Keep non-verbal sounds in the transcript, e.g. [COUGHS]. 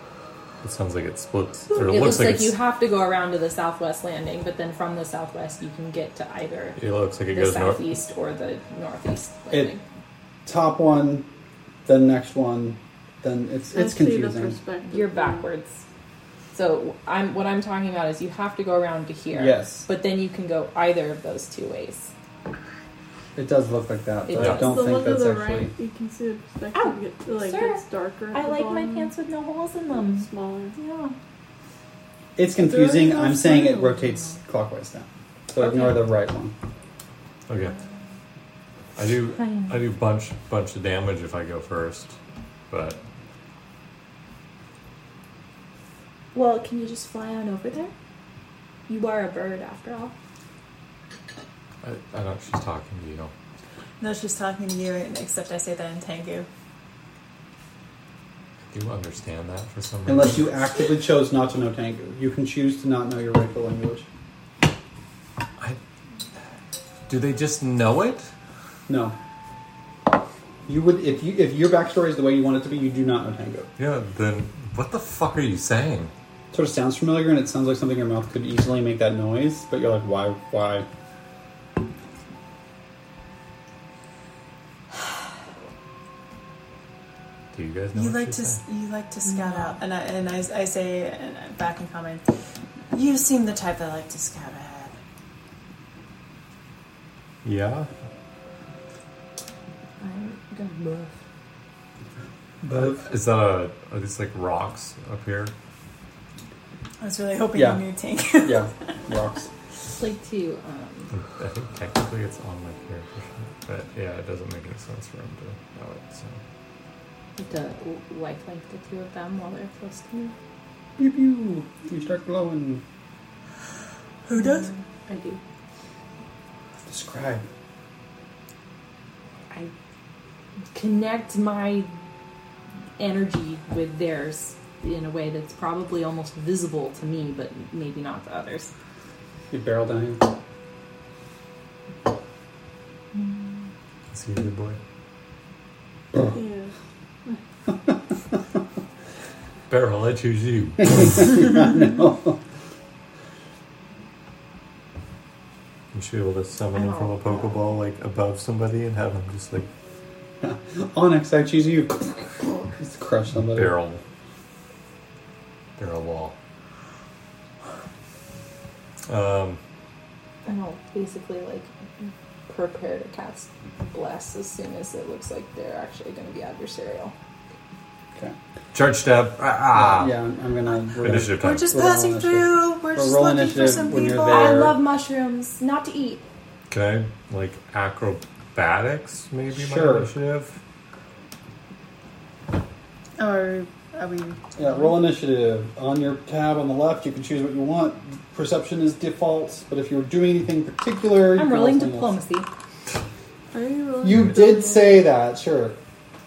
It sounds like it splits. Or it, it looks, like, you it's, have to go around to the southwest landing, but then from the southwest you can get to either it looks like it the goes north. southeast or the northeast It- landing. Top one, then next one, then it's it's I See confusing. this perspective. You're backwards. So I'm what I'm talking about is you have to go around to here. Yes. But then you can go either of those two ways. It does look like that, It but I does. don't the think look of that's the actually. right, you can see the perspective. Ow, get, like sir. it's darker. at I the like my bottom. pants with no holes in them. smaller. Yeah. It's confusing. no I'm saying it sound. rotates clockwise now, so ignore the right one. Okay. I do I do bunch bunch of damage if I go first, but Well, can you just fly on over there? You are a bird after all. I, I don't. She's talking to you. No, she's talking to you, except I say that in Tengu. Do you understand that for some reason? Unless you actively chose not to know Tango, you can choose to not know your rightful language. I, do they just know it? No. You would if you if your backstory is the way you want it to be, you do not know Tango. Yeah. Then what the fuck are you saying? Sort of sounds familiar, and it sounds like something your mouth could easily make that noise, but you're like, why? Why? Do you guys know? You what like she's to saying? you like to scout out, and I and I, I say and I'm back in comment. You seem the type that like to scout ahead. Yeah. I'm gonna move. Is that a are these like rocks up here? I was really hoping Yeah. you knew Tank. [LAUGHS] Yeah, rocks. It's like to um I think technically it's on like here, for sure. but yeah, it doesn't make any sense for him to know it. So to wipe like the two of them while they're close to me. Pew pew. You start glowing. Who does? I do. Describe. I connect my energy with theirs in a way that's probably almost visible to me, but maybe not to others. You barrel down here. is he a good boy? Yeah. Barrel, I choose [LAUGHS] you. [LAUGHS] You should be able to summon him from a Pokeball like above somebody and have him just like Onyx, I choose you. Just crush somebody. barrel barrel wall. Um [COUGHS] And I'll basically like prepare to cast bless as soon as it looks like they're actually going to be adversarial. Okay. charge stab. Ah, Yeah, I'm, I'm gonna. we're gonna- Initiative We're time. just We're all passing initiative. through. We're, just roll looking for initiative some when you're people. there. I love mushrooms, not to eat. Can I like acrobatics maybe Sure. my initiative? Or are we? Yeah, roll initiative. On your tab on the left, you can choose what you want. Perception is default, but if you're doing anything particular, you I'm can rolling roll something else. diplomacy. Are you really? You did say that, sure.